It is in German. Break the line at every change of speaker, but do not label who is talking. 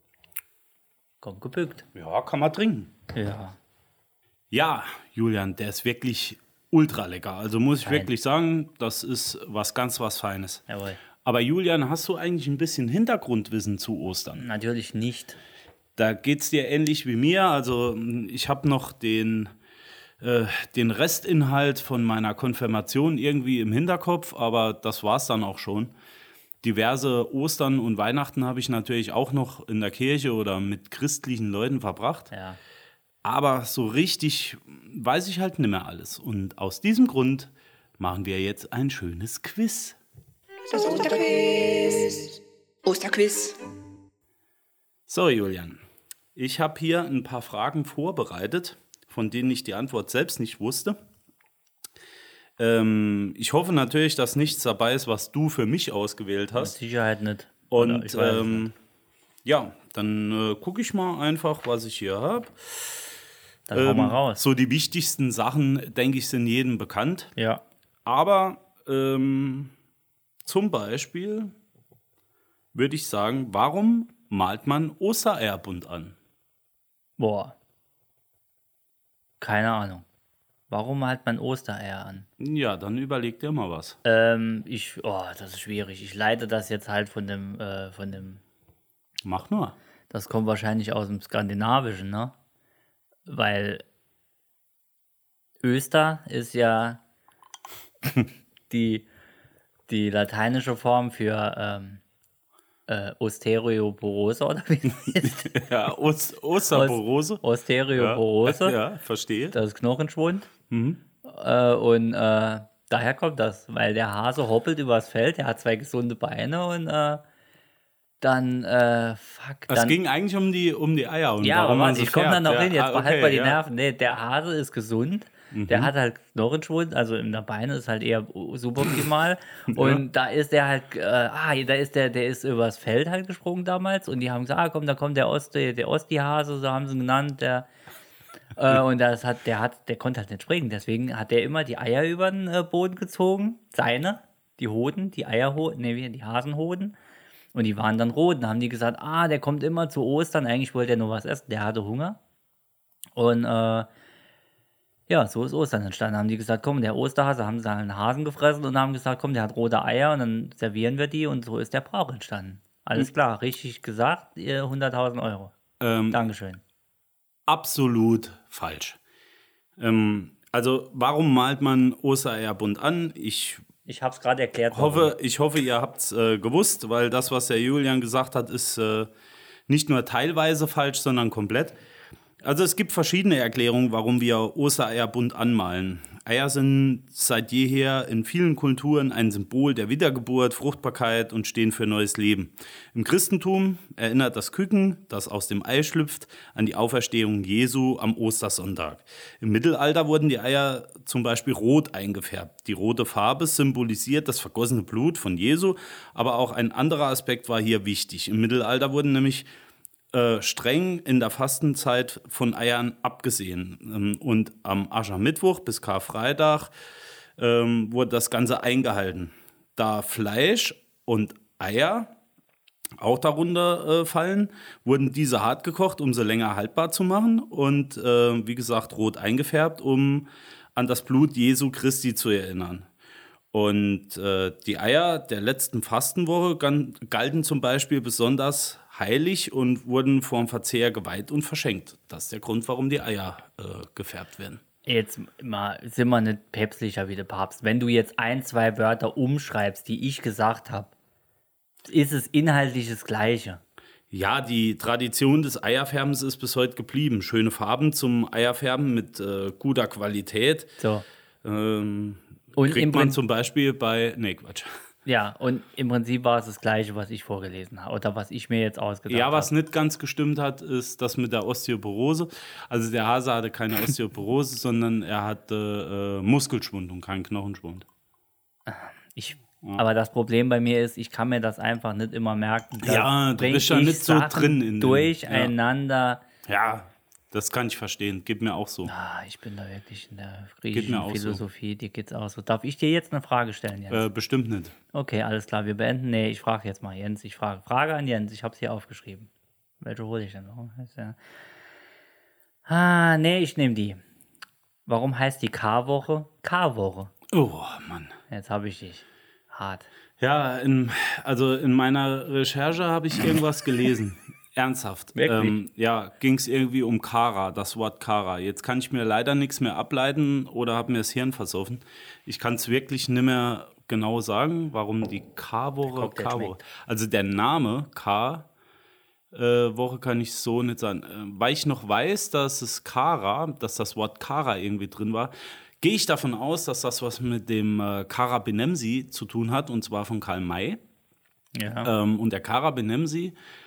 Komm gebückt.
Ja, kann man trinken.
Ja.
Ja, Julian, der ist wirklich ultra lecker. Also muss ich
Fein.
wirklich sagen, das ist was ganz was Feines.
Jawohl.
Aber Julian, hast du eigentlich ein bisschen Hintergrundwissen zu Ostern?
Natürlich nicht.
Da geht es dir ähnlich wie mir. Also mh, ich habe noch den, äh, den Restinhalt von meiner Konfirmation irgendwie im Hinterkopf, aber das war es dann auch schon. Diverse Ostern und Weihnachten habe ich natürlich auch noch in der Kirche oder mit christlichen Leuten verbracht.
Ja.
Aber so richtig weiß ich halt nicht mehr alles. Und aus diesem Grund machen wir jetzt ein schönes Quiz.
Das Osterquiz. Osterquiz.
So, Julian, ich habe hier ein paar Fragen vorbereitet, von denen ich die Antwort selbst nicht wusste. Ähm, ich hoffe natürlich, dass nichts dabei ist, was du für mich ausgewählt
Mit
hast.
Sicherheit nicht. Oder
Und
ich weiß es nicht.
ähm, ja, dann äh, gucke ich mal einfach, was ich hier habe.
dann hau mal
Ähm,
raus.
So die wichtigsten Sachen, denke ich, sind jedem bekannt.
Ja.
Aber ähm, zum Beispiel würde ich sagen, warum malt man Ostereier bunt an?
Boah. Keine Ahnung. Warum malt man Ostereier an?
Ja, dann überleg dir mal was.
Ähm, ich, oh, das ist schwierig. Ich leite das jetzt halt von dem, äh, von dem,
Mach nur.
das kommt wahrscheinlich aus dem Skandinavischen, ne? Weil Öster ist ja die, die lateinische Form für ähm, äh, Ostereoporose oder wie das ist.
Ja, Ost Osterborose.
Ostereoporose.
Ja, verstehe.
das Knochenschwund. Äh, und äh, daher kommt das, weil der Hase hoppelt übers Feld, der hat zwei gesunde Beine und äh, dann, äh, fuck,
Es
dann.
ging eigentlich um die, um die Eier und
ja,
warum
aber
man
warte,
sie
ich komme dann noch
färbt.
hin,
Ja,
jetzt
ah,
behalt mal die
ja. Mhm.
Nerven. Nee, der Hase ist gesund, der hat halt Knochenschwund, also in der Beine ist halt eher suboptimal. und da ist der halt, äh, ah, da ist der, der ist übers Feld halt gesprungen damals und die haben gesagt, ah, komm, da kommt der Osti, der Osti-Hase, so haben sie ihn genannt, der äh, und das hat, der hat, der konnte halt nicht springen. Deswegen hat der immer die Eier über den äh, Boden gezogen. Seine, die Hoden, die Eierhoden, nee, wie- die Hasenhoden. Und die waren dann rot. Dann haben die gesagt, ah, der kommt immer zu Ostern. Eigentlich wollte er nur was essen. Der hatte Hunger. Und äh, ja, so ist Ostern entstanden. Haben die gesagt, komm, der Osterhase, haben sie einen Hasen gefressen und haben gesagt, komm, der hat rote Eier und dann servieren wir die und so ist der Brauch entstanden. Alles klar, richtig gesagt, ihr 100.000 Euro.
Ähm,
Dankeschön.
absolut falsch. Ähm, also, warum malt man Ostereier bunt an? Ich
Ich habe es gerade erklärt.
hoffe, ich hoffe ihr habt es äh, gewusst, weil das, was der Julian gesagt hat, ist äh, nicht nur teilweise falsch, sondern komplett. Also es gibt verschiedene Erklärungen, warum wir Ostereier bunt anmalen. Eier sind seit jeher in vielen Kulturen ein Symbol der Wiedergeburt, Fruchtbarkeit und stehen für neues Leben. Im Christentum erinnert das Küken, das aus dem Ei schlüpft, an die Auferstehung Jesu am Ostersonntag. Im Mittelalter wurden die Eier zum Beispiel rot eingefärbt. Die rote Farbe symbolisiert das vergossene Blut von Jesu, aber auch ein anderer Aspekt war hier wichtig. Im Mittelalter wurden nämlich äh, streng in der Fastenzeit von Eiern abgesehen. Ähm, Und am Aschermittwoch bis Karfreitag ähm, wurde das Ganze eingehalten. Da Fleisch und Eier auch darunter äh, fallen, wurden diese hart gekocht, um sie länger haltbar zu machen und äh, wie gesagt rot eingefärbt, um an das Blut Jesu Christi zu erinnern. Und äh, die Eier der letzten Fastenwoche gan- galten zum Beispiel besonders heilig und wurden vorm Verzehr geweiht und verschenkt. Das ist der Grund, warum die Eier äh, gefärbt werden.
Jetzt mal, sind wir nicht päpstlicher wie der Papst. Wenn du jetzt ein, zwei Wörter umschreibst, die ich gesagt habe, ist es inhaltlich das Gleiche.
Ja, die Tradition des Eierfärbens ist bis heute geblieben. Schöne Farben zum Eierfärben mit äh, guter Qualität.
So.
Ähm,
Und im
kriegt man
Prinzip-
zum Beispiel bei. Nee, Quatsch.
Ja, und im Prinzip war es das Gleiche, was ich vorgelesen habe oder was ich mir jetzt ausgedacht
Ja,
habe.
was nicht ganz gestimmt hat, ist das mit der Osteoporose. Also der Hase hatte keine Osteoporose, sondern er hatte äh, Muskelschwund und keinen Knochenschwund.
Ich,
Hm.
aber das Problem bei mir ist, ich kann mir das einfach nicht immer merken. Das
Ja, du
bringt
bist ja
mich
nicht so
Sachen
drin in dem-
Durcheinander.
Ja, das kann ich verstehen. Geht mir auch so.
Ah, ich bin da wirklich in der
mir
griechischen
auch so.
Philosophie, dir geht's auch so. Darf ich dir jetzt eine Frage stellen, Jens?
Äh, bestimmt nicht.
Okay, alles klar, wir beenden. Nee, ich frage jetzt mal Jens. Ich frage. Frage an Jens, ich habe es hier aufgeschrieben. Welche hole ich denn? Warum heißt der? Ah, nee, ich nehme die. Warum heißt die K-Woche K-Woche?
Oh, Mann.
Jetzt habe ich dich. Hart.
Ja, in, also in meiner Recherche habe ich irgendwas gelesen. Ernsthaft.
Wirklich?
Ähm, ja, ging es irgendwie um Kara, das Wort Kara. Jetzt kann ich mir leider nichts mehr ableiten oder habe mir das Hirn versoffen. Ich kann es wirklich nicht mehr genau sagen, warum die K-Woche
Cocktail
K-Woche.
schmeckt.
Also der Name K. Äh, Woche kann ich so nicht sagen. Äh, weil ich noch weiß, dass es Kara, dass das Wort Kara irgendwie drin war, gehe ich davon aus, dass das was mit dem äh, Kara Benemsi zu tun hat, und zwar von Karl May.
Ja.
Ähm, und der Kara Benemsi